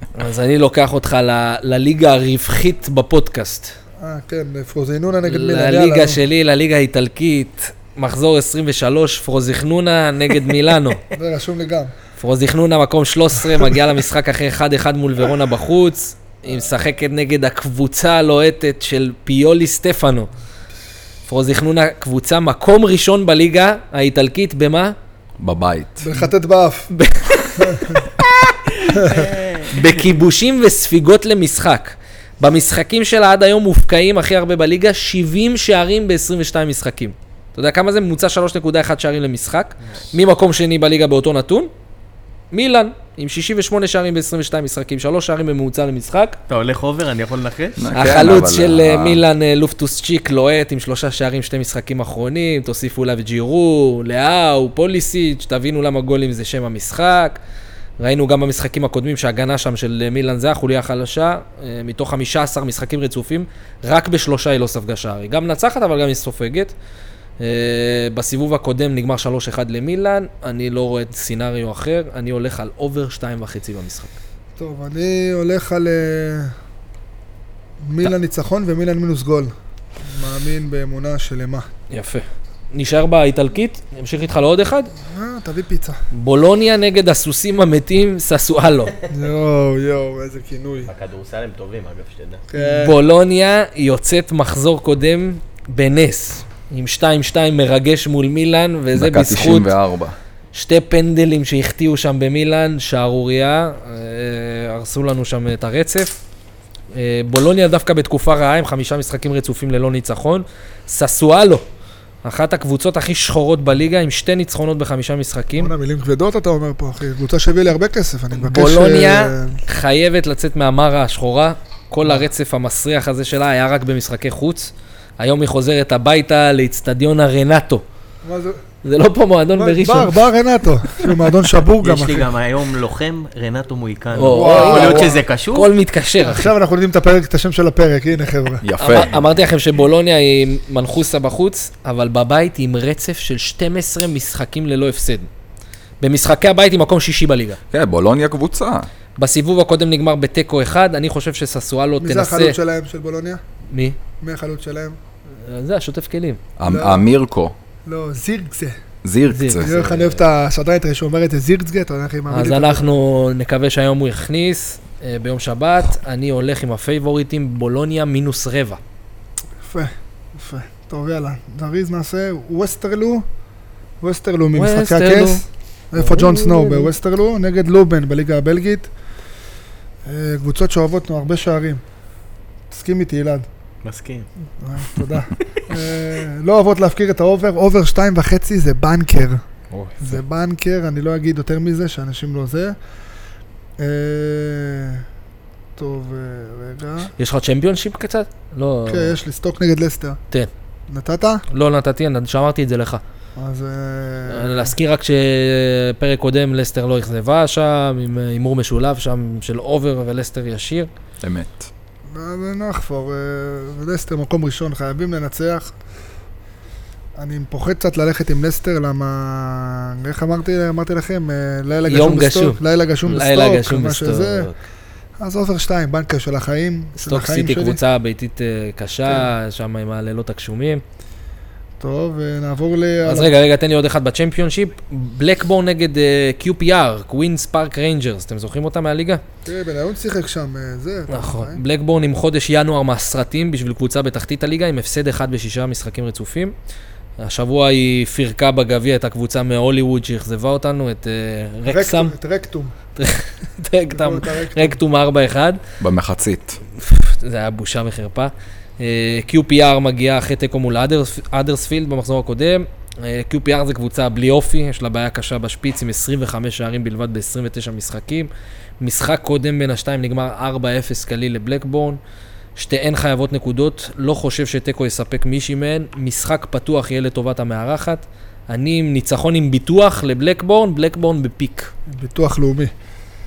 אז אני לוקח אותך ל- לליגה הרווחית בפודקאסט. אה, כן, פרוזינונה נגד מילאן, יאללה, לליגה נו. שלי, לליגה האיטלקית, מחזור 23, פרוזיכנונה נגד מילאנו. זה רשום לי גם. פרוזיכנונה מקום 13, מגיעה למשחק אחרי 1-1 מול ורונה בחוץ. היא משחקת נגד הקבוצה הלוהטת של פיולי סטפנו. פרוזיכנונה קבוצה מקום ראשון בליגה האיטלקית, במה? בבית. ולחטט באף. בכיבושים וספיגות למשחק. במשחקים שלה עד היום מופקעים הכי הרבה בליגה, 70 שערים ב-22 משחקים. אתה יודע כמה זה? ממוצע 3.1 שערים למשחק. ממקום שני בליגה באותו נתון? מילאן, עם 68 שערים ב-22 משחקים, 3 שערים בממוצע למשחק. אתה הולך אובר, אני יכול לנחש? כן, החלוץ אבל של ה- אה, מילאן, אה, לופטוס צ'יק, לוהט עם שלושה שערים, שתי משחקים אחרונים, תוסיפו אליו ג'ירו, לאהו, פוליסיץ', תבינו למה גולים זה שם המשחק. ראינו גם במשחקים הקודמים שההגנה שם של אה, מילאן זה החוליה החלשה, אה, מתוך 15 משחקים רצופים, רק בשלושה היא לא ספגה שער. היא גם מנצחת, אבל גם היא סופגת. אה, בסיבוב הקודם נגמר 3-1 למילאן, אני לא רואה סינאריו אחר, אני הולך על אובר 2.5 במשחק. טוב, אני הולך על אה, מילאן ניצחון ומילאן מינוס גול. מאמין באמונה שלמה. יפה. נשאר באיטלקית, אמשיך איתך לעוד אחד. אה, תביא פיצה. בולוניה נגד הסוסים המתים, ססואלו. יואו, יואו, איזה כינוי. הכדורסל הם טובים, אגב, שתדע. כן. בולוניה יוצאת מחזור קודם בנס, עם 2-2 מרגש מול מילאן, וזה דקה בזכות 94. שתי פנדלים שהחטיאו שם במילאן, שערורייה, אה, הרסו לנו שם את הרצף. אה, בולוניה דווקא בתקופה רעה, עם חמישה משחקים רצופים ללא ניצחון. ססואלו, אחת הקבוצות הכי שחורות בליגה, עם שתי ניצחונות בחמישה משחקים. בוא'נה, מילים כבדות אתה אומר פה, אחי. קבוצה שהביאה לי הרבה כסף, אני מבקש... בולוניה אה, חייבת לצאת מהמרה השחורה. כל הרצף המסריח הזה שלה היה רק במשחקי חוץ. היום היא חוזרת הביתה לאיצטדיון הרנטו. מה זה? זה לא פה מועדון בר, בראשון. בר רנטו. יש לו מועדון שבור גם, יש לי אחי. גם היום לוחם, רנטו מויקן. או, יכול וואו, להיות וואו. שזה קשור? הכל מתקשר, אחי. עכשיו אנחנו יודעים את הפרק, את השם של הפרק, הנה חבר'ה. יפה. אמר- אמרתי לכם שבולוניה היא מנחוסה בחוץ, אבל בבית היא עם רצף של 12 משחקים ללא הפסד. במשחקי הבית היא מקום שישי בליגה. כן, בולוניה קבוצה. בסיבוב הקודם נגמר בתיקו אחד, אני חושב שססואלו מי זה לא, תנסה... החלוץ שלהם, של בולוניה? מי? מי החלוץ שלהם? זה השוטף כלים. המ- לא. המירקו. לא, זירגזה. אמ- זירקצה. אני איך אני אוהב את השדרנית הרי שאומר את זה, זירגזה, אתה יודע איך היא אז מעמידה. אנחנו נקווה שהיום הוא יכניס, אה, ביום שבת. אני הולך עם הפייבוריטים, בולוניה מינוס רבע. יפה, יפה. טוב, יאללה. זריז נעשה ווסטרלו. ווסטרלו ממשחקי ווסטרלו. הכס. איפה ג'ון סנואו בווסטרלו? נגד לובן בליגה הבלגית. אה, קבוצות שאוהבות נו הרבה שערים. תסכים איתי, אילן. מסכים. אה, תודה. אה, לא אוהבות להפקיר את האובר, אובר שתיים וחצי זה בנקר. אוי, זה בנקר, אני לא אגיד יותר מזה, שאנשים לא זה. אה, טוב, אה, רגע. יש לך צ'מפיונשיפ קצת? לא, כן, יש לי סטוק נגד לסטר. תן. נתת? לא נתתי, אני שמרתי את זה לך. אז... אה, להזכיר רק שפרק קודם לסטר לא אכזבה שם, עם אה, הימור משולב שם של אובר ולסטר ישיר. אמת. אז נחפור. אה, לסטר מקום ראשון, חייבים לנצח. אני פוחד קצת ללכת עם לסטר, למה... איך אמרתי, אמרתי לכם? אה, לילה גשום יום גשום. בסטוק. לילה גשום בסטוק. לילה גשום מה בסטוק. שזה. אז עופר שתיים, בנקה של החיים, של סטוק החיים סיטי שלי. כן. קבוצה ביתית אה, קשה, שם עם הלילות הגשומים. טוב, אה, נעבור ל... אז רגע, רגע, תן לי עוד אחד בצ'מפיונשיפ. בלקבור נגד אה, QPR, קווינס פארק ריינג'רס, אתם זוכרים אותה מהליגה? תראה, בניון אה, שיחק שם, אה, זה. נכון. בלקבורן עם חודש ינואר מהסרטים בשביל קבוצה בתחתית הליגה, עם הפסד אחד בשישה משחקים רצופים. השבוע היא פירקה בגביע את הקבוצה מהוליווד שאכזבה אותנו, את אה, רקסם, את רקטום. רקטם, את הרקטום. רקטום 4-1, במחצית. זה היה בושה וחרפה. אה, QPR מגיעה אחרי תיקו מול אדרס- אדרספילד במחזור הקודם. אה, QPR זה קבוצה בלי אופי, יש לה בעיה קשה בשפיץ עם 25 שערים בלבד ב-29 משחקים. משחק קודם בין השתיים נגמר 4-0 קליל לבלקבורן. שתיהן חייבות נקודות, לא חושב שתיקו יספק מישהי מהן, משחק פתוח יהיה לטובת המארחת. אני עם ניצחון עם ביטוח לבלקבורן, בלקבורן בפיק. ביטוח לאומי.